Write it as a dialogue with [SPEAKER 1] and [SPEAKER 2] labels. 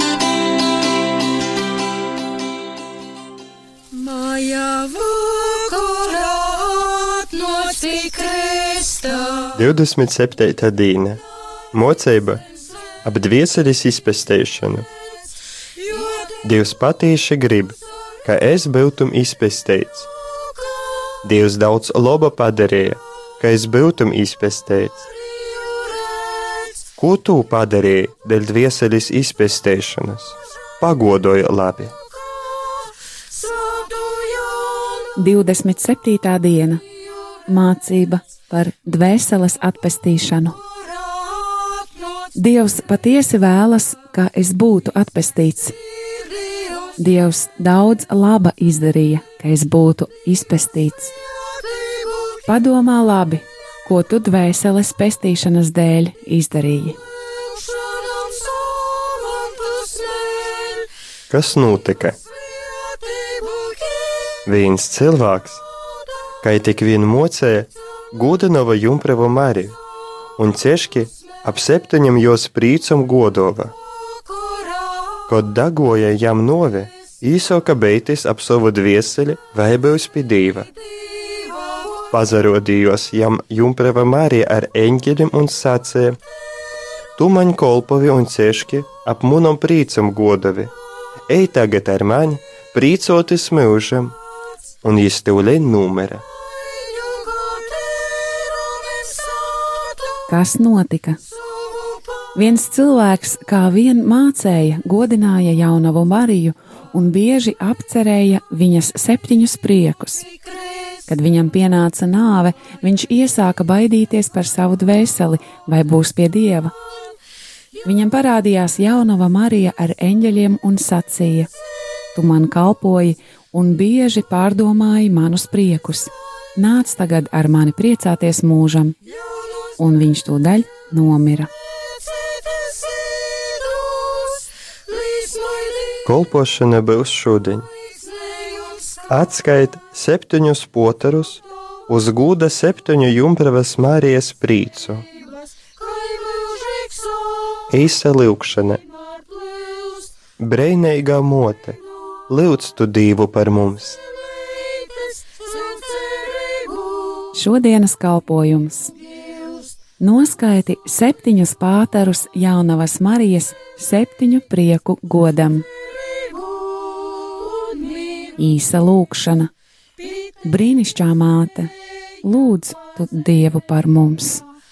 [SPEAKER 1] Maija vakarā
[SPEAKER 2] 27. diena - mocība ap dvieseļas izpētēšanu. Dievs patīši grib, ka es būtu izpētīts. Dievs daudz laba padarīja, ka es būtu izpētīts. Ko tu padarīji dēļ dvieseļas izpētēšanas? Pagodoja labi.
[SPEAKER 3] 27. diena - mācība par dvēseles atpestīšanu. Dievs patiesi vēlas, ka es būtu atpestīts. Dievs daudz laba izdarīja, ka es būtu izpestīts. Padomā labi, ko tu dvēseles pestīšanas dēļ izdarīji.
[SPEAKER 2] Kas notika? Viens cilvēks, kā tik vienu mocēja, godinova jumprevu Mariju, un cieški ap septiņiem jos prīcam godova. Kad dagoja jam novi, īsoka beitis ap savu dvieseli vai būs pie dīva. Pazarodījos jam jumpreva Marija ar eņģeļiem un sacīja: Tu man kolpovi un cieški ap munam prīcam godovi, ej tagad ar mani, prīcoties mūžam, un viņš tūlīt numera.
[SPEAKER 3] Kas notika? Viens cilvēks kā vien mācēja, godināja jaunavu Mariju un bieži apcerēja viņas septiņus priekus. Kad viņam pienāca nāve, viņš iesāka baidīties par savu dvēseli, vai būs pie dieva. Viņam parādījās jaunava Marija ar eņģeļiem un sacīja: Tu man kalpoji un bieži pārdomāji manus priekus. Nāc tagad ar mani priecāties mūžam, un viņš tūdaļ nomira.
[SPEAKER 2] Kolpošana būs šodien. Atskaita septiņus poterus uz gūda septiņu jumpravas Marijas prīcu. Īsa lūkšana, brīvīgā mote, lūdz tu divu par mums!
[SPEAKER 3] Šodienas kalpojums Noskaiti septiņus pātarus jaunavas Marijas septiņu prieku godam. Īsa lūkšana, brīnišķīgā māte, lūdz tu Dievu par mums.